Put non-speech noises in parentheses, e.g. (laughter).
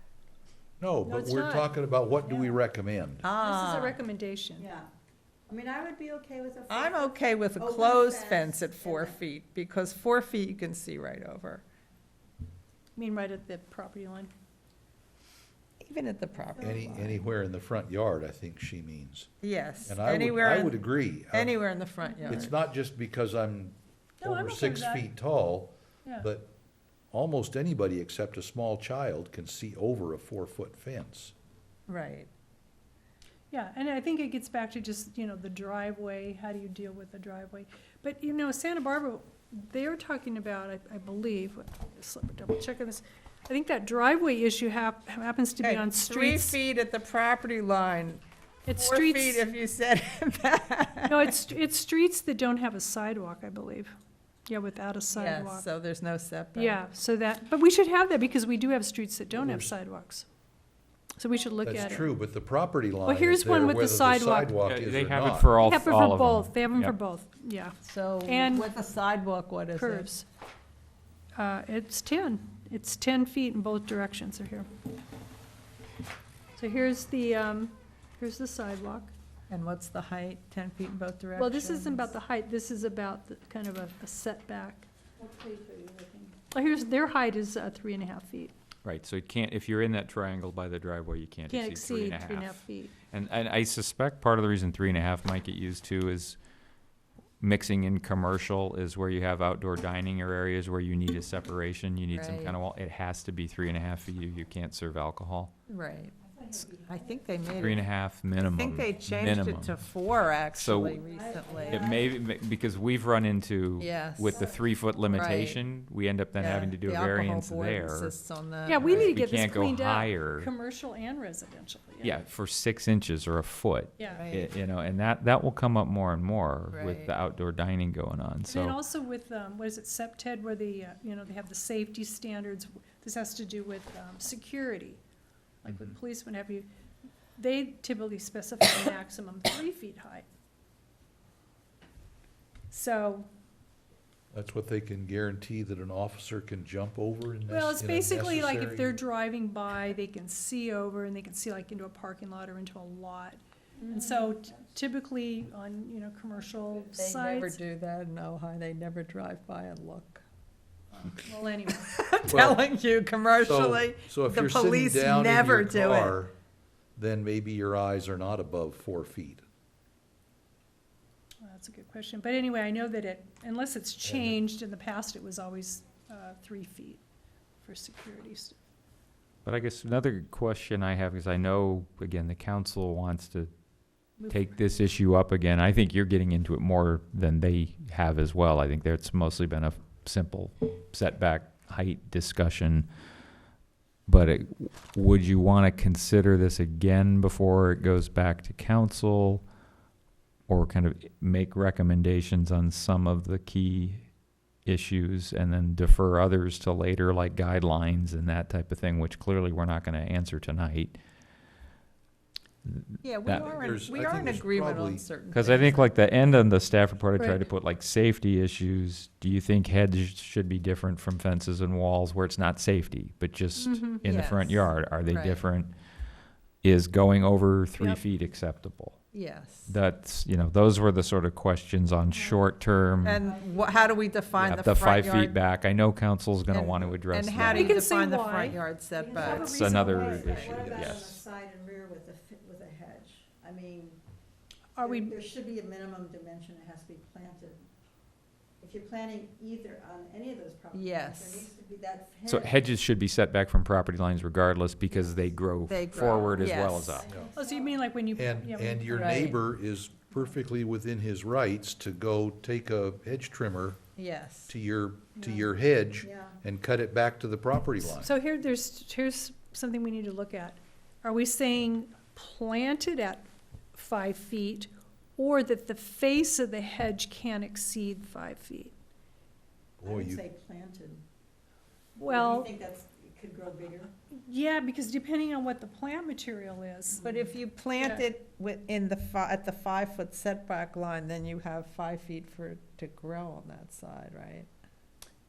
No, No, but it's we're not. talking about what do we Yeah. recommend? This is Ah. a recommendation. Yeah, I mean, I would be okay with a. I'm four-foot- okay with a Open closed fence fence at four and a- feet, because four feet you can see right over, I mean, right at the property line. even at the property Any, line. anywhere in the front yard, I think she means. Yes, And I would, anywhere, I would in- agree. I- anywhere in the front It's yard. not just because I'm No, I'm over okay with six that. feet tall, Yeah. but almost anybody except a small child can see over a four-foot fence. Right, Yeah, and I think it gets back to just, you know, the driveway, how do you deal with the driveway? But, you know, Santa Barbara, they are talking about, I, I believe, just let me double check on this. I think that driveway issue hap, happens to be Okay, on three streets. feet at the property line, It's four feet streets, if you set it back. no, it's, it's streets that don't have a sidewalk, I believe. Yeah, without a Yes, sidewalk. so there's no setback. Yeah, so that, but we should have that because we do have streets that don't have There's- sidewalks. So we should look at it. That's true, but the property line is here's one there with the whether the sidewalk. sidewalk Yeah, is They or have it not. for all, They have it all for of them. both, they have them for Yep. both, yeah. So And- with a sidewalk, what is it? curves. Uh, It's 10, it's 10 feet in both directions are here. So here's the, um, here's the sidewalk. And what's the height, ten feet in both directions? Well, this isn't about the height, this is about the kind of a a setback. Well, Here's, their height is uh, three and a half feet. Right, so you can't, if you're in that triangle by the driveway, you can't Can't exceed three and a half. feet. And, and I suspect part of the reason three and a half might get used too is mixing in commercial is where you have outdoor dining or areas where you need a separation, you need some Right. kind of wall. It has to be three and a half feet, you, you can't serve alcohol. Right. I think they made it. Three and a half I minimum, think they changed minimum. it to four, So- actually, recently. It may, be- because we've run into Yes. with the three-foot limitation, we end up then having to do a variance there. Yeah, we need to We get this can't go cleaned up, higher. commercial and residential. Yeah, for six inches or a foot. Yeah. i- You know, and that, that will come up more and more Right. with the outdoor dining going on, And then so. also with, um, what is it, SEPTED, where the, uh, you know, they have the safety standards, this has to do with, um, security. Like with Mhm. policemen, have you, they typically specify a maximum three feet high. So, That's what they can guarantee that an officer can jump over in this. well, it's basically like if they're driving by, they can see over and they can see like into a parking lot or into a lot. Mm-hmm. And so typically on, you know, commercial Mm-hmm. They never sites, do that in Ojai, they never drive by and look. (laughs) well, anyway, Telling you commercially, the police never do it. Then maybe your eyes are not above four feet. Well, That's a good question, but anyway, I know that it, unless it's changed, in the past, it was always uh, three feet for security. s- But I guess another question I have, is I know, again, the council wants to move take this issue up again. I think you're getting into it more than they have as well. I think there's mostly been a f- simple setback height discussion. But it, would you want to consider this again before it goes back to council? Or kind of make recommendations on some of the key issues and then defer others to later, like guidelines and that type of thing, which clearly we're not going to answer tonight. Yeah, we that- are, in- There's- we I are think in there's agreement on probably- certain Because I think things. like the end on the staff report, I Right. tried to put like safety issues. Do you think hedges should be different from fences and walls where it's not safety, but just Mm-hmm. Mhm. in the front Mm-hmm. Yes. yard? Are they Right. different? Is going over three Yep. feet acceptable? Yes. That's, you know, those were the sort of questions on short term. Mm-hmm. And wha- how do we define the the front five feet yard? back. I know council's gonna and- want to address And how do that. you We can say define the why. front yard setbacks? That's reason another why, Wait, but issue, What about on the yes. side and rear with a, fi- with a hedge? I mean, Are there- we, there should be a minimum dimension that has to be planted. If you're planting either on any of those properties, there Yes. needs to be that hedge. So hedges should be set back from property lines regardless because they grow They grow, forward as well yes. as up. oh, so you mean like when you. And, yeah, when and you- your Right. neighbor is perfectly within his rights to go take a hedge trimmer Yes. to your, to Yeah. your hedge Yeah. and cut it back to the property line. So here, there's, here's something we need to look at. Are we saying planted at five feet or that the face of the hedge can't exceed five feet? I Boy, would you, say planted. Do you Well, think that's, it could grow bigger? yeah, because depending on what the plant material is. But if you plant Yeah. it within the, fi- at the five-foot setback line, then you have five feet for, it to grow on that side, right?